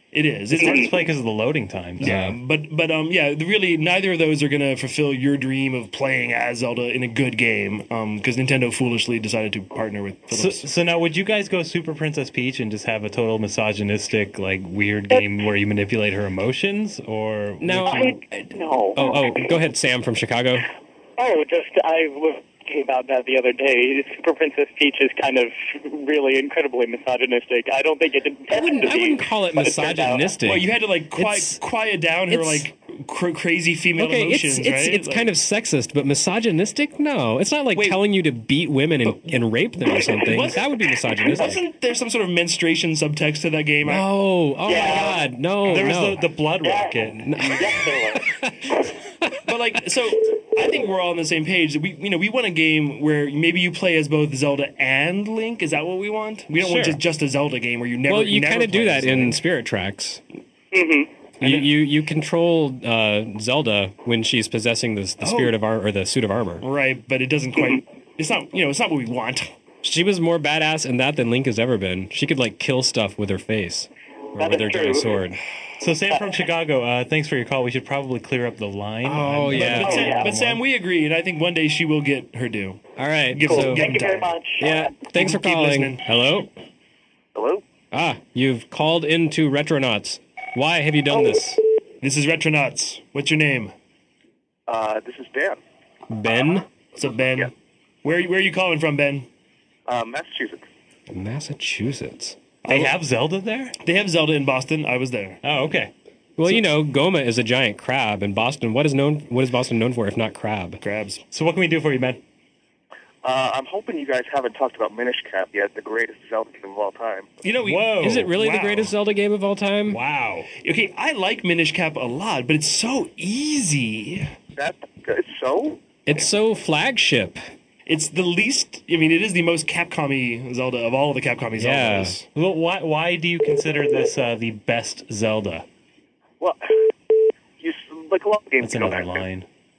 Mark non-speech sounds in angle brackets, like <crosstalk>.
it is. It's hard to play because of the loading times. Yeah, but but um, yeah, the- really, neither of those are gonna fulfill your dream of playing as Zelda in a good game. Um, because Nintendo foolishly decided to partner with So, Philips. so now, would you guys go Super Princess Peach and just have a total misogynistic, like weird game where you manipulate her emotions, or No, would you- I- No. oh, oh, go ahead, Sam from Chicago. Oh, just I was thinking about that the other day. Super Princess Peach is kind of really incredibly misogynistic. I don't think it. I wouldn't, I wouldn't call it but it turned out- misogynistic. well, you had to like quiet, It's- quiet down her it's- like cr- crazy female okay, emotions, it's it's, right? it's kind of sexist, but misogynistic? No, it's not like Wait. telling you to beat women and, and rape them or something. Wasn't- that would be misogynistic. Wasn't there some sort of menstruation subtext to that game? I- Oh, oh Yeah. my God, no, there was no. the, the blood rocket. <laughs> Yes, there was. <laughs> but like so i think we're all on the same page we you know we want a game where maybe you play as both zelda and link is that what we want we don't want Sure. just, just a zelda game where you never well, you never kind of do play Mm-hmm. that as in Link. Spirit Tracks. You, you you control uh, Zelda when she's possessing the, Oh. the spirit of armor or the suit of armor. right but it doesn't quite it's not you know it's not what we want She was more badass in that than Link has ever been. She could like kill stuff with her face or That with is her giant true. sword. So, Sam from Chicago, uh, thanks for your call. We should probably clear up the line. Oh, <laughs> I'm- yeah. but, Oh, sam, yeah. but sam we agree and i think one day she will get her due All right, Give so us- give- Thank you very Done. much. yeah, thanks for Keep calling. listening. Hello, Hello. ah, you've called into Retronauts. Why have you done this, this is retronauts what's your name Uh, this is Dan, Ben? what's up ben where, where are you calling from ben uh, Massachusetts. Massachusetts. They have Zelda there? they have zelda in boston i was there Oh, okay. Well, you know, Goma is a giant crab, and Boston. What is known? What is Boston known for if not crab? grabs So, what can we do for you, Ben? Uh, I'm hoping you guys haven't talked about Minish Cap yet, the greatest Zelda game of all time. you know we, Whoa. Is it really the wow. greatest Zelda game of all time? Wow. okay i like minish cap a lot but it's so easy That it's so. It's so flagship. It's the least. I mean, it is the most Capcom-y Zelda of all the Capcom-y Yeah. Zeldas. Well, why, why do you consider this uh, the best Zelda? Well, you s- like a lot of games. That's you go another back line. To,